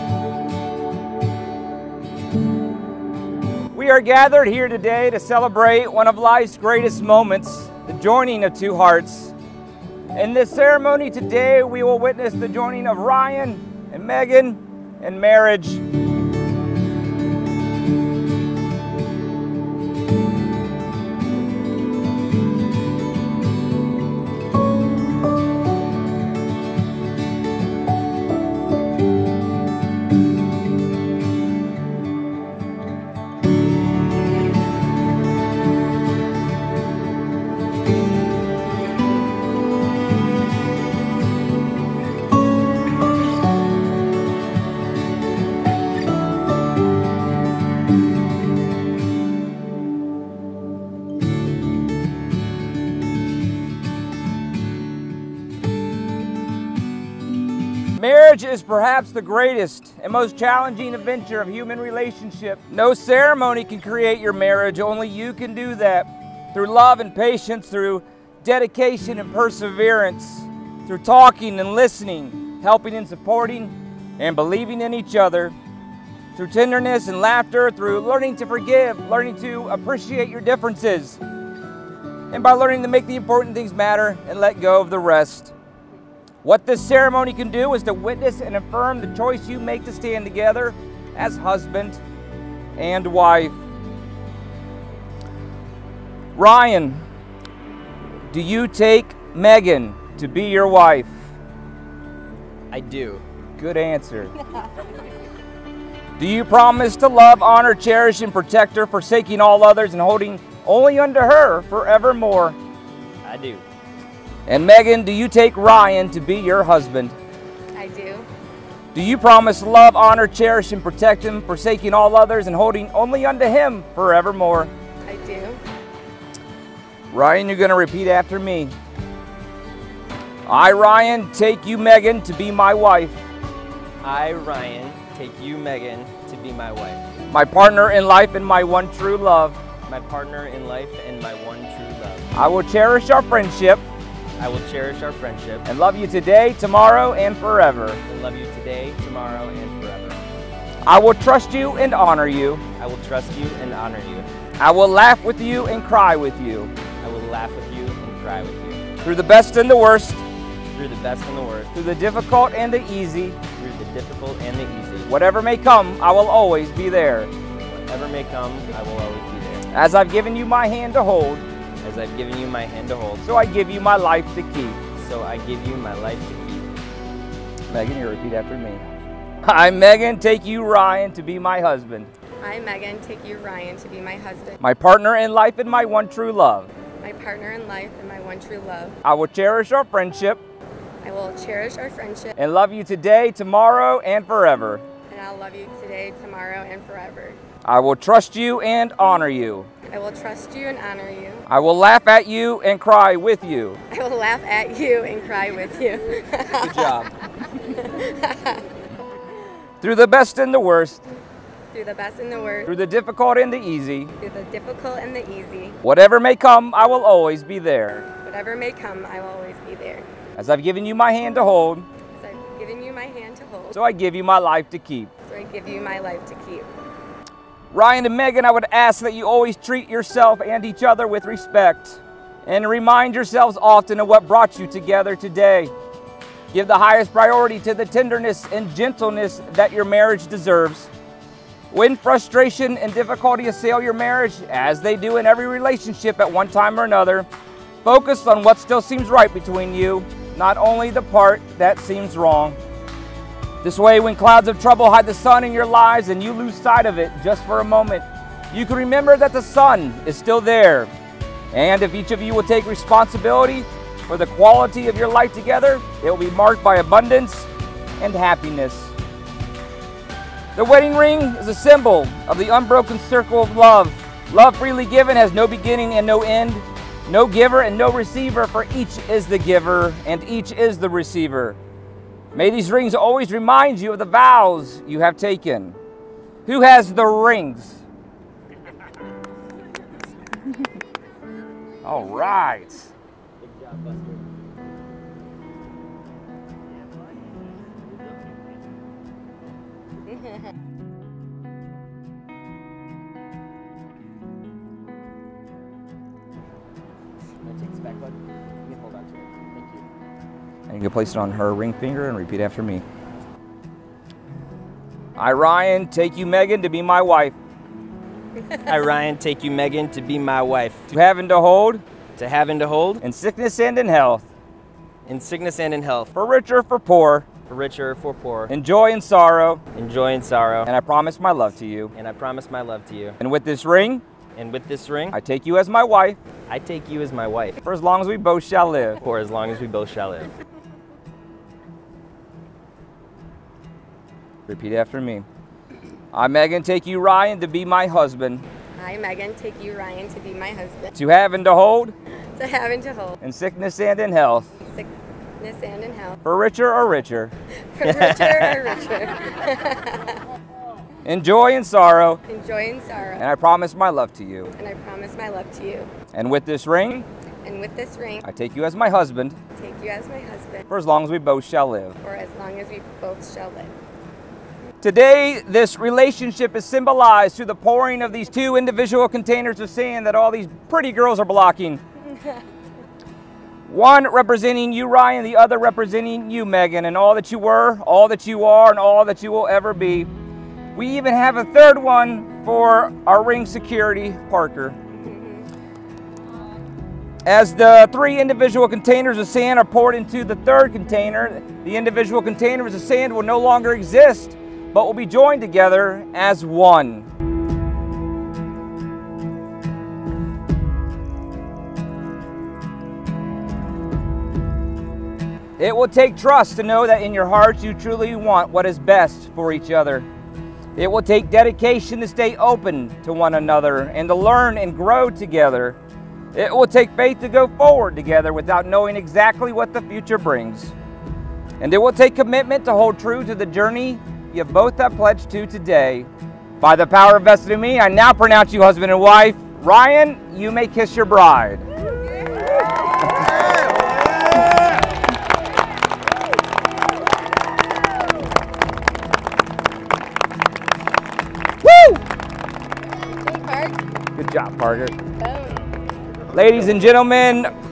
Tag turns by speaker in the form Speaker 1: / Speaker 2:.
Speaker 1: are gathered here today to celebrate one of life's greatest moments, the joining of two hearts. In this ceremony today, we will witness the joining of Ryan and Megan in marriage. Is perhaps the greatest and most challenging adventure of human relationship. No ceremony can create your marriage, only you can do that. Through love and patience, through dedication and perseverance, through talking and listening, helping and supporting, and believing in each other, through tenderness and laughter, through learning to forgive, learning to appreciate your differences, and by learning to make the important things matter and let go of the rest. What this ceremony can do is to witness and affirm the choice you make to stand together as husband and wife. Ryan, do you take Megan to be your wife?
Speaker 2: I do.
Speaker 1: Good answer. do you promise to love, honor, cherish, and protect her, forsaking all others and holding only unto her forevermore?
Speaker 2: I do.
Speaker 1: And Megan, do you take Ryan to be your husband?
Speaker 3: I do.
Speaker 1: Do you promise love, honor, cherish, and protect him, forsaking all others and holding only unto him forevermore?
Speaker 3: I do.
Speaker 1: Ryan, you're going to repeat after me. I, Ryan, take you, Megan, to be my wife,
Speaker 2: I, Ryan, take you, Megan, to be my wife,
Speaker 1: my partner in life, and my one true love.
Speaker 2: my partner in life, and my one true love.
Speaker 1: I will cherish our friendship
Speaker 2: I will cherish our friendship
Speaker 1: and love you today, tomorrow, and forever.
Speaker 2: and love you today, tomorrow, and forever.
Speaker 1: I will trust you and honor you.
Speaker 2: I will trust you and honor you.
Speaker 1: I will laugh with you and cry with you.
Speaker 2: I will laugh with you and cry with you.
Speaker 1: Through the best and the worst,
Speaker 2: Through the best and the worst,
Speaker 1: through the difficult and the easy,
Speaker 2: through the difficult and the easy.
Speaker 1: whatever may come, I will always be there.
Speaker 2: Whatever may come, I will always be there.
Speaker 1: As I've given you my hand to hold,
Speaker 2: As I've given you my hand to hold,
Speaker 1: so I give you my life to keep.
Speaker 2: so I give you my life to keep.
Speaker 1: Megan, you repeat after me. I, Megan, take you, Ryan, to be my husband,
Speaker 3: I, Megan, take you, Ryan, to be my husband,
Speaker 1: my partner in life, and my one true love.
Speaker 3: my partner in life, and my one true love.
Speaker 1: I will cherish our friendship
Speaker 3: I will cherish our friendship,
Speaker 1: and love you today, tomorrow, and forever.
Speaker 3: and I'll love you today, tomorrow, and forever.
Speaker 1: I will trust you and honor you.
Speaker 3: I will trust you and honor you.
Speaker 1: I will laugh at you and cry with you.
Speaker 3: I will laugh at you and cry with you.
Speaker 2: Good job.
Speaker 1: Through the best and the worst,
Speaker 3: Through the best and the worst,
Speaker 1: through the difficult and the easy,
Speaker 3: through the difficult and the easy,
Speaker 1: whatever may come, I will always be there.
Speaker 3: whatever may come, I will always be there.
Speaker 1: As I've given you my hand to hold,
Speaker 3: As I've given you my hand to hold,
Speaker 1: so I give you my life to keep.
Speaker 3: so I give you my life to keep.
Speaker 1: Ryan and Megan, I would ask that you always treat yourself and each other with respect and remind yourselves often of what brought you together today. Give the highest priority to the tenderness and gentleness that your marriage deserves. When frustration and difficulty assail your marriage, as they do in every relationship at one time or another, focus on what still seems right between you, not only the part that seems wrong. This way, when clouds of trouble hide the sun in your lives and you lose sight of it just for a moment, you can remember that the sun is still there. And if each of you will take responsibility for the quality of your life together, it will be marked by abundance and happiness. The wedding ring is a symbol of the unbroken circle of love. Love freely given has no beginning and no end, no giver and no receiver, for each is the giver and each is the receiver. May these rings always remind you of the vows you have taken. Who has the rings? All right. And you can place it on her ring finger and repeat after me. I, Ryan, take you, Megan, to be my wife,
Speaker 2: I, Ryan, take you, Megan, to be my wife,
Speaker 1: to have and to hold,
Speaker 2: to have and to hold,
Speaker 1: in sickness and in health,
Speaker 2: in sickness and in health,
Speaker 1: for richer, for poor,
Speaker 2: for richer, for poor,
Speaker 1: in joy and sorrow,
Speaker 2: in joy and sorrow.
Speaker 1: and I promise my love to you.
Speaker 2: And I promise my love to you.
Speaker 1: And with this ring,
Speaker 2: And with this ring,
Speaker 1: I take you as my wife
Speaker 2: I take you as my wife,
Speaker 1: for as long as we both shall live.
Speaker 2: for as long as we both shall live.
Speaker 1: Repeat after me. I, Megan, take you, Ryan, to be my husband,
Speaker 3: I, Megan, take you, Ryan, to be my husband,
Speaker 1: to have and to hold,
Speaker 3: to have and to hold,
Speaker 1: in sickness and in health,
Speaker 3: in sickness and in health,
Speaker 1: for richer or richer,
Speaker 3: for richer or richer,
Speaker 1: in joy and sorrow,
Speaker 3: in joy and sorrow. and.
Speaker 1: I promise my love to you.
Speaker 3: And I promise my love to you.
Speaker 1: And with this ring,
Speaker 3: And with this ring,
Speaker 1: I take you as my husband,
Speaker 3: take you as my husband,
Speaker 1: for as long as we both shall live.
Speaker 3: for as long as we both shall live.
Speaker 1: Today, this relationship is symbolized through the pouring of these two individual containers of sand that all these pretty girls are blocking. One representing you, Ryan, the other representing you, Megan, and all that you were, all that you are, and all that you will ever be. We even have a third one for our ring security, Parker. As the three individual containers of sand are poured into the third container, the individual containers of sand will no longer exist, but will be joined together as one. It will take trust to know that in your hearts you truly want what is best for each other. It will take dedication to stay open to one another and to learn and grow together. It will take faith to go forward together without knowing exactly what the future brings. And it will take commitment to hold true to the journey you both have pledged to today. By the power vested in me, I now pronounce you husband and wife. Ryan, you may kiss your bride. Woo! Good job, Parker. Ladies and gentlemen,